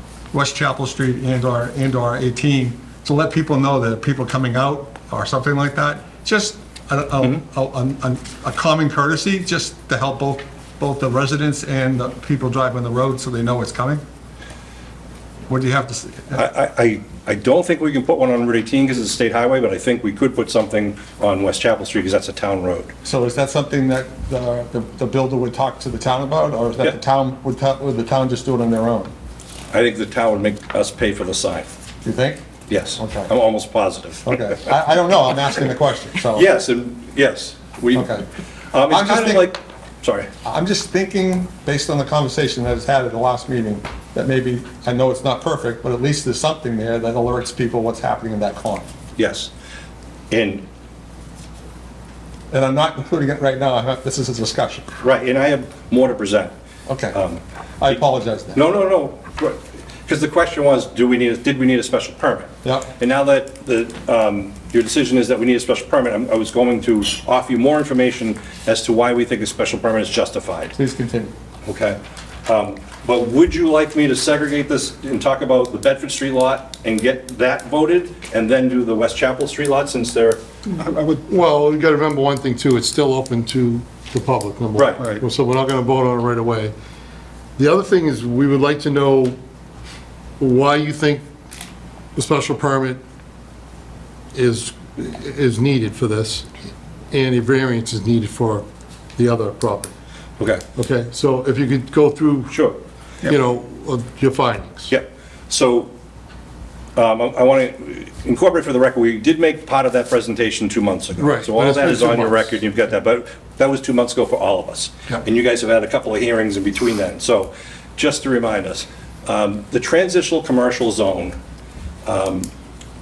West Chapel Street and or, and or 18 to let people know that people coming out or something like that. Just a, a- a, a- a common courtesy, just to help both, both the residents and the people driving the road so they know what's coming. What do you have to uh, say? I, I- I, I don't think we can put one on Route 18 because it's a state highway, but I think we could put something on West Chapel Street because that's a town road. So is that something that the, the- the builder would talk to the town about? Or is that the Yeah. town, would, ta- would the town just do it on their own? I think the town would make us pay for the sign. Do you think? Yes. Okay. I'm almost positive. Okay, I, I don't know, I'm asking the question, so. Yes, and, yes. We, um, Okay. I'm it's just kind of think- like, sorry. I'm just thinking, based on the conversation that was had at the last meeting, that maybe, I know it's not perfect, but at least there's something there that alerts people what's happening in that corner. Yes. And, And I'm not including it right now, I have, this is a discussion. right, and I have more to present. Okay, Um, I apologize then. No, no, no, because the question was, do we need, did we need a special permit? Yep. And now that the, um, your decision is that we need a special permit, I'm- I was going to offer you more information as to why we think a special permit is justified. Please continue. Okay. Um, But would you like me to segregate this and talk about the Bedford Street lot and get that voted, and then do the West Chapel Street lot since they're, Well, you gotta remember one thing too, it's still open to the public, number one. Right. Well, So we're not gonna vote on it right away. The other thing is, we would like to know why you think the special permit is, is needed for this, and a variance is needed for the other property. okay, Okay, so if you could go through, sure. you know, of your findings. Yep. So um, I I want to incorporate for the record, we did make part of that presentation two months ago. Right, So all but of it's that been is two on your months. record, you've got that, but that was two months ago for all of us. Yep. And you guys have had a couple of hearings in between then. So just to remind us, um, the transitional commercial zone, um,